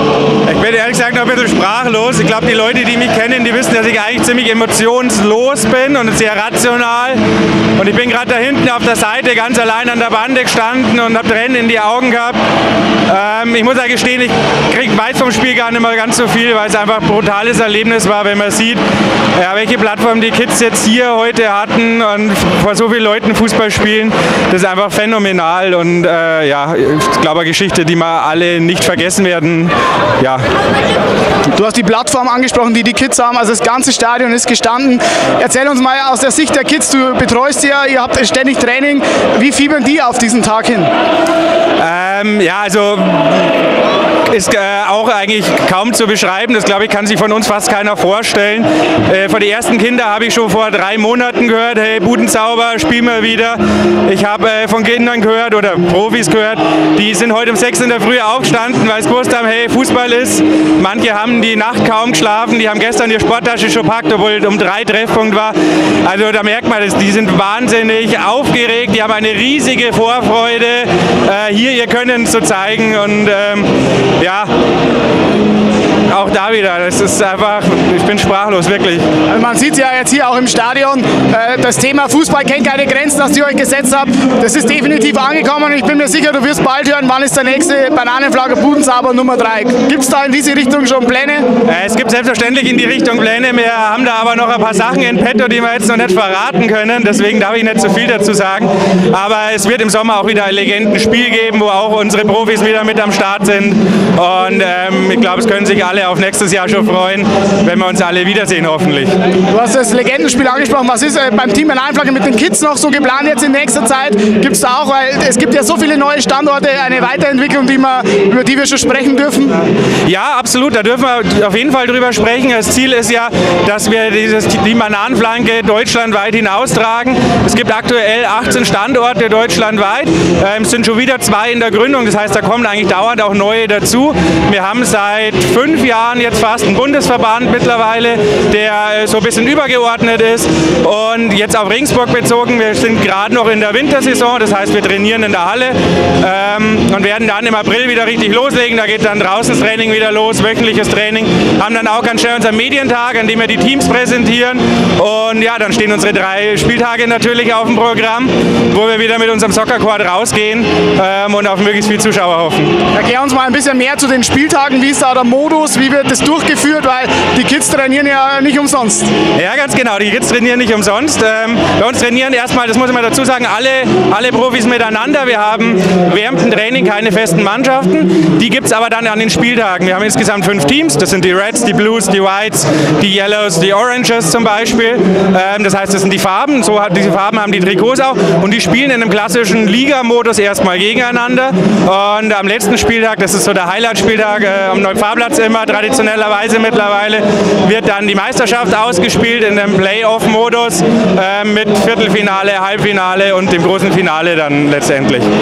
Ich bin ehrlich gesagt noch ein bisschen sprachlos. Ich glaube, die Leute, die mich kennen, die wissen, dass ich eigentlich ziemlich emotionslos bin und sehr rational. Und ich bin gerade da hinten auf der Seite ganz allein an der Bande gestanden und habe Tränen in die Augen gehabt. Ähm, ich muss ja gestehen, ich krieg, weiß vom Spiel gar nicht mehr ganz so viel, weil es einfach ein brutales Erlebnis war, wenn man sieht, ja, welche Plattform die Kids jetzt hier heute hatten und vor so vielen Leuten Fußball spielen. Das ist einfach phänomenal und äh, ja, ich glaube, eine Geschichte, die wir alle nicht vergessen werden. Ja. Du hast die Plattform angesprochen, die die Kids haben. Also das ganze Stadion ist gestanden. Erzähl uns mal aus der Sicht der Kids. Du betreust sie ja, ihr habt ständig Training. Wie fiebern die auf diesen Tag hin? Ähm, ja, also ist äh, auch eigentlich kaum zu beschreiben. Das glaube ich kann sich von uns fast keiner vorstellen. Äh, von den ersten Kinder habe ich schon vor drei Monaten gehört, hey Budenzauber, spiel mal wieder. Ich habe äh, von Kindern gehört oder Profis gehört, die sind heute um sechs in der Früh aufgestanden, weil sie gewusst haben, hey Fußball ist. Manche haben die Nacht kaum geschlafen, die haben gestern ihre Sporttasche schon packt, obwohl um drei Treffpunkt war. Also da merkt man, die sind wahnsinnig aufgeregt, die haben eine riesige Vorfreude, äh, hier ihr Können zu zeigen und ähm, ja, auch da wieder, das ist einfach, ich bin sprachlos, wirklich. Also man sieht ja jetzt hier auch im Stadion, äh, das Thema Fußball kennt keine Grenzen, das ihr euch gesetzt habt. Das ist definitiv angekommen und ich bin mir sicher, du wirst bald hören, wann ist der nächste Bananenflagge Budensauber Nummer 3. Gibt es da in diese Richtung schon Pläne? Es gibt selbstverständlich in die Richtung Pläne, wir haben da aber noch ein paar Sachen in petto, die wir jetzt noch nicht verraten können, deswegen darf ich nicht zu so viel dazu sagen. Aber es wird im Sommer auch wieder ein Legendenspiel geben, wo auch unsere Profis wieder mit am Start sind und ähm, ich glaube, es können sich alle auf nächstes Jahr schon freuen, wenn wir uns alle wiedersehen, hoffentlich. Du hast das Legendenspiel angesprochen. Was ist äh, beim Team Bananenflagge mit den Kids noch so geplant jetzt in nächster Zeit? Gibt es da auch, weil es gibt ja so viele neue Standorte, eine Weiterentwicklung, die wir, über die wir schon sprechen dürfen? Ja, absolut. Da dürfen wir auf jeden Fall drüber sprechen. Das Ziel ist ja, dass wir dieses Team Bananenflanke deutschlandweit hinaustragen. Es gibt aktuell 18 Standorte deutschlandweit. Ähm, es sind schon wieder zwei in der Gründung. Das heißt, da kommen eigentlich dauernd auch neue dazu. Wir haben seit fünf Jahren jetzt fast einen Bundesverband mittlerweile, der so ein bisschen übergeordnet ist. Und jetzt auf Ringsburg bezogen, wir sind gerade noch in der Wintersaison, das heißt, wir trainieren in der Halle ähm, und werden dann im April wieder richtig loslegen. Da geht dann draußen das Training wieder los, wöchentliches Training. Haben dann auch ganz schnell unseren Medientag, an dem wir die Teams präsentieren. Und ja, dann stehen unsere drei Spieltage natürlich auf dem Programm, wo wir wieder mit unserem Soccerquad rausgehen ähm, und auf möglichst viel Zuschauer hoffen. Erklär uns mal ein bisschen mehr zu den Spieltagen. Wie ist da der Modus? Wie wird das durchgeführt? Weil die Kids trainieren ja nicht umsonst. Ja, ganz genau. Die Kids trainieren nicht umsonst. Ähm, bei uns trainieren erstmal, das muss ich mal dazu sagen, alle, alle Profis miteinander. Wir haben während dem Training keine festen Mannschaften. Die gibt es aber dann an den Spieltagen. Wir haben insgesamt fünf Teams. Das sind die Reds, die Blues, die Whites, die Yellows, die Oranges zum Beispiel. Ähm, das heißt, das sind die Farben. So diese Farben haben die Trikots auch. Und die spielen in einem klassischen Ligamodus erstmal gegeneinander. Und am letzten Spieltag, das ist so der Highlight-Spieltag äh, am Neufahrplatz immer traditionellerweise mittlerweile, wird dann die Meisterschaft ausgespielt in einem Playoff-Modus äh, mit Viertelfinale, Halbfinale und dem großen Finale dann letztendlich.